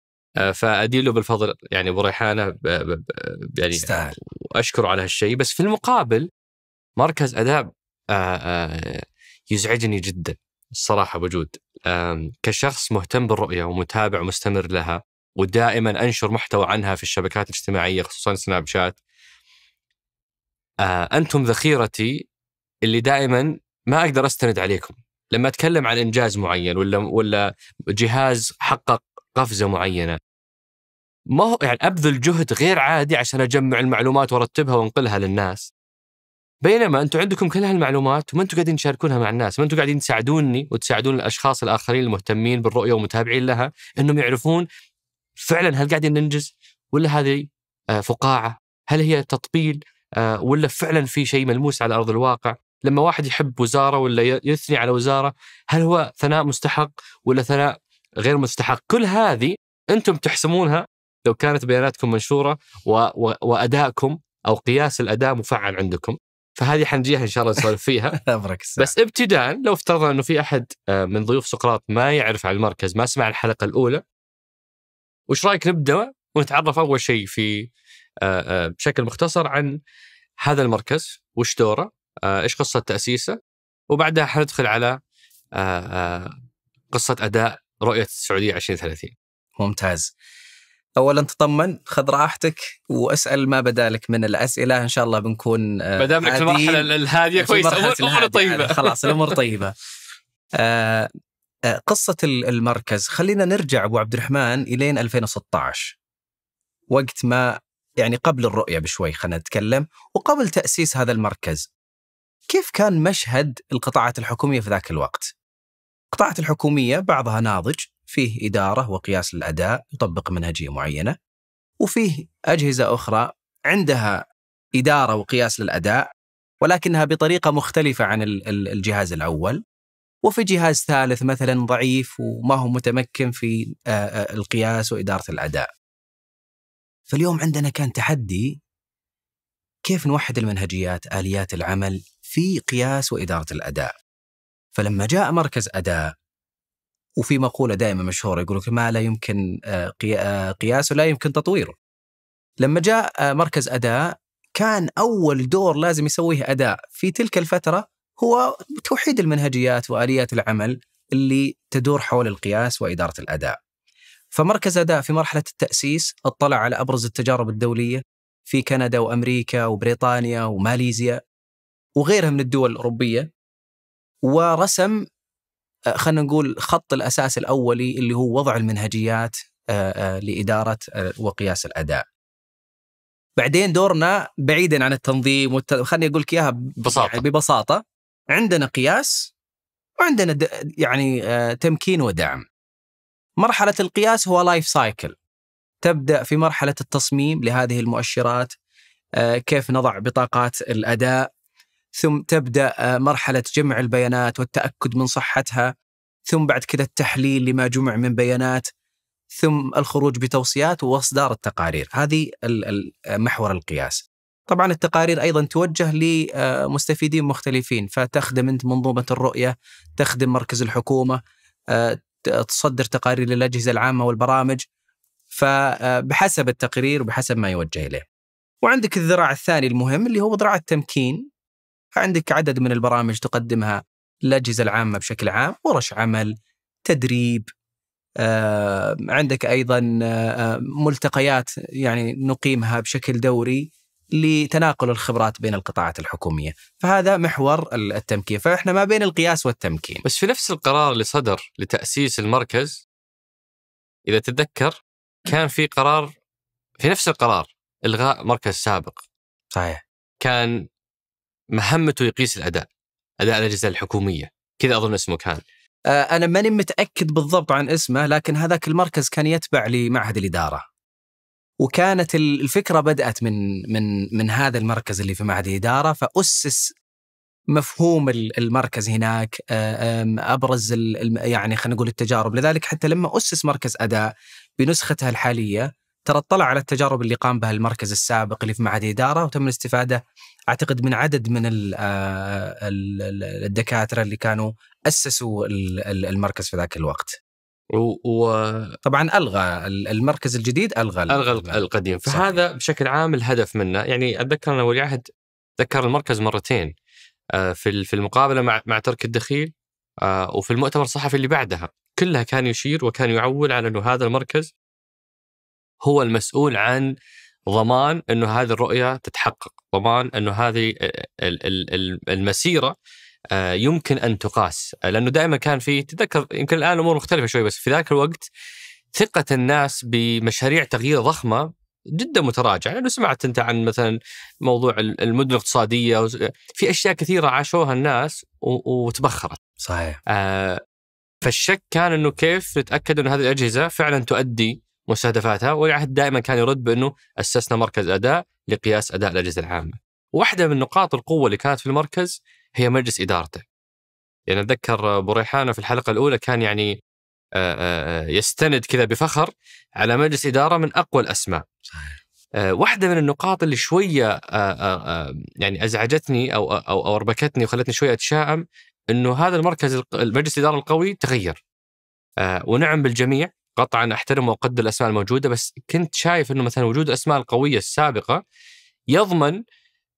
فاديله بالفضل يعني أبو ريحانة يعني يستاهل. واشكره على هالشيء. بس في المقابل مركز أداء آه، آه، يزعجني جدا الصراحة بوجود كشخص مهتم بالرؤية ومتابع ومستمر لها ودائما أنشر محتوى عنها في الشبكات الاجتماعية خصوصا سناب شات. آه، أنتم ذخيرتي اللي دائما ما أقدر أستند عليكم. لما أتكلم عن إنجاز معين ولا ولا جهاز حقق قفزة معينة. ما هو يعني أبذل جهد غير عادي عشان أجمع المعلومات وأرتبها وأنقلها للناس. بينما أنتم عندكم كل هالمعلومات وما أنتم قاعدين تشاركونها مع الناس ما أنتم قاعدين تساعدوني وتساعدون الأشخاص الآخرين المهتمين بالرؤية ومتابعين لها إنهم يعرفون فعلا هل قاعدين ننجز ولا هذه آه، فقاعة؟ هل هي تطبيل آه، ولا فعلا في شيء ملموس على أرض الواقع؟ لما واحد يحب وزارة ولا يثني على وزارة هل هو ثناء مستحق ولا ثناء غير مستحق. كل هذه أنتم تحسمونها لو كانت بياناتكم منشورة و... و... وادائكم أو قياس الأداء مفعل عندكم. فهذه حنجيها إن شاء الله نسولف فيها. بس ابتداء لو افترضنا إنه في أحد آه، من ضيوف سقراط ما يعرف عن المركز ما سمع الحلقة الأولى وش رأيك نبدأ ونتعرف أول شيء في آه، آه، بشكل مختصر عن هذا المركز وش دوره إيش قصة تأسيسه وبعدها حندخل على قصة أداء رؤية السعودية 2030 ممتاز. اولا تطمن خذ راحتك واسأل ما بدا لك من الأسئلة. إن شاء الله بنكون آه، ما دام هادين المرحله الهادية في كويس. مرحلة امور أمور الهادي. طيبة. خلاص الأمور طيبة. آه، آه، ال- المركز. خلينا نرجع أبو عبد الرحمن إلين 2016 وقت ما يعني قبل الرؤية بشوي خلينا نتكلم. وقبل تأسيس هذا المركز كيف كان مشهد القطاعات الحكومية في ذاك الوقت؟ القطاعات الحكومية بعضها ناضج فيه إدارة وقياس للاداء يطبق منهجية معينة وفيه أجهزة أخرى عندها إدارة وقياس للأداء ولكنها بطريقة مختلفة عن ال- ال- الجهاز الأول وفي جهاز ثالث مثلا ضعيف وما هو متمكن في آه، آه، القياس وإدارة الأداء. فاليوم عندنا كان تحدي كيف نوحد المنهجيات آليات العمل في قياس وإدارة الأداء. فلما جاء مركز أداء وفي مقولة دائما مشهورة يقول لك ما لا يمكن آه، آه، قياسه لا يمكن تطويره. لما جاء آه، مركز أداء كان أول دور لازم يسويه أداء في تلك الفترة هو توحيد المنهجيات وآليات العمل اللي تدور حول القياس وإدارة الأداء. فمركز أداء في مرحلة التأسيس اطلع على أبرز التجارب الدولية في كندا وأمريكا وبريطانيا وماليزيا وغيرها من الدول الأوروبية ورسم آه، خلينا نقول خط الأساس الأولي اللي هو وضع المنهجيات آه، آه، لإدارة وقياس الأداء. بعدين دورنا بعيدا عن التنظيم والت... خليني أقول لك إياها ببساطة. يعني ببساطة عندنا قياس وعندنا د... يعني تمكين ودعم. مرحلة القياس هو لايف سايكل تبدأ في مرحلة التصميم لهذه المؤشرات كيف نضع بطاقات الأداء ثم تبدأ آه، مرحلة جمع البيانات والتأكد من صحتها ثم بعد كذا التحليل لما جمع من بيانات ثم الخروج بتوصيات وإصدار التقارير. هذه محور القياس. طبعا التقارير أيضا توجه لمستفيدين مختلفين. فتخدم أنت منظومة الرؤية تخدم مركز الحكومة آه، تصدر تقارير للأجهزة العامة والبرامج. فبحسب التقرير وبحسب ما يوجه إليه. وعندك الذراع الثاني المهم اللي هو ذراع التمكين. فعندك عدد من البرامج تقدمها الأجهزة العامة بشكل عام ورش عمل تدريب آه، عندك أيضا آه، ملتقيات يعني نقيمها بشكل دوري لتناقل الخبرات بين القطاعات الحكومية. فهذا محور التمكين. فإحنا ما بين القياس والتمكين. بس في نفس القرار اللي صدر لتأسيس المركز إذا تتذكر كان في قرار في نفس القرار إلغاء مركز سابق. صحيح. كان مهمته يقيس الأداء أداء الأجهزة الحكومية. كذا أظن اسمه كان. آه، أنا ماني متأكد بالضبط عن اسمه لكن هذاك المركز كان يتبع لمعهد الإدارة. وكانت ال- الفكرة بدأت من من من هذا المركز اللي في معهد الإدارة فأسس مفهوم ال- المركز هناك. آه، الم- يعني خلينا نقول التجارب. لذلك حتى لما أسس مركز أداء بنسختها الحالية ترى اطلع على التجارب اللي قام بها المركز السابق اللي في معهد الإدارة وتم الاستفادة أعتقد من عدد من آه، ال- ال- الدكاترة اللي كانوا أسسوا ال- ال- المركز في ذاك الوقت. و... و... طبعا ألغى ال- المركز الجديد ألغى ال- ألغى الق- القديم. صحيح. فهذا بشكل عام الهدف منه. يعني أتذكر أن ولي عهد ذكر المركز مرتين آه، في المقابلة مع مع ترك الدخيل آه، وفي المؤتمر الصحفي اللي بعدها. كلها كان يشير وكان يعول على إنه هذا المركز هو المسؤول عن ضمان إنه هذه الرؤية تتحقق، ضمان إنه هذه ال- ال- ال- المسيرة آه، يمكن أن تقاس، آه، لأنه دائما كان في تذكر يمكن الآن الأمور مختلفة شوي بس في ذاك الوقت ثقة الناس بمشاريع تغيير ضخمة جدا متراجعة، لأنه سمعت أنت عن مثلا موضوع ال- المدن الاقتصادية في أشياء كثيرة عاشوها الناس وتبخرت. صحيح. آه، فالشك كان إنه كيف نتاكد إنه هذه الأجهزة فعلا تؤدي مستهدفاتها والعهد دائما كان يرد بأنه أسسنا مركز أداء لقياس أداء الأجهزة العامة. واحدة من نقاط القوة اللي كانت في المركز هي مجلس إدارته. يعني أتذكر أبو في الحلقة الأولى كان يعني آه، آه، يستند كذا بفخر على مجلس إدارة من أقوى الأسماء. صحيح آه، واحدة من النقاط اللي شوية آه، آه، يعني أزعجتني أو أو أو أربكتني وخلتني شوية أتشائم إنه هذا المركز المجلس الاداره القوي تغير ونعم بالجميع قطعا أحترم وأقدر الأسماء الموجودة بس كنت شايف إنه مثلا وجود الأسماء القوية السابقة يضمن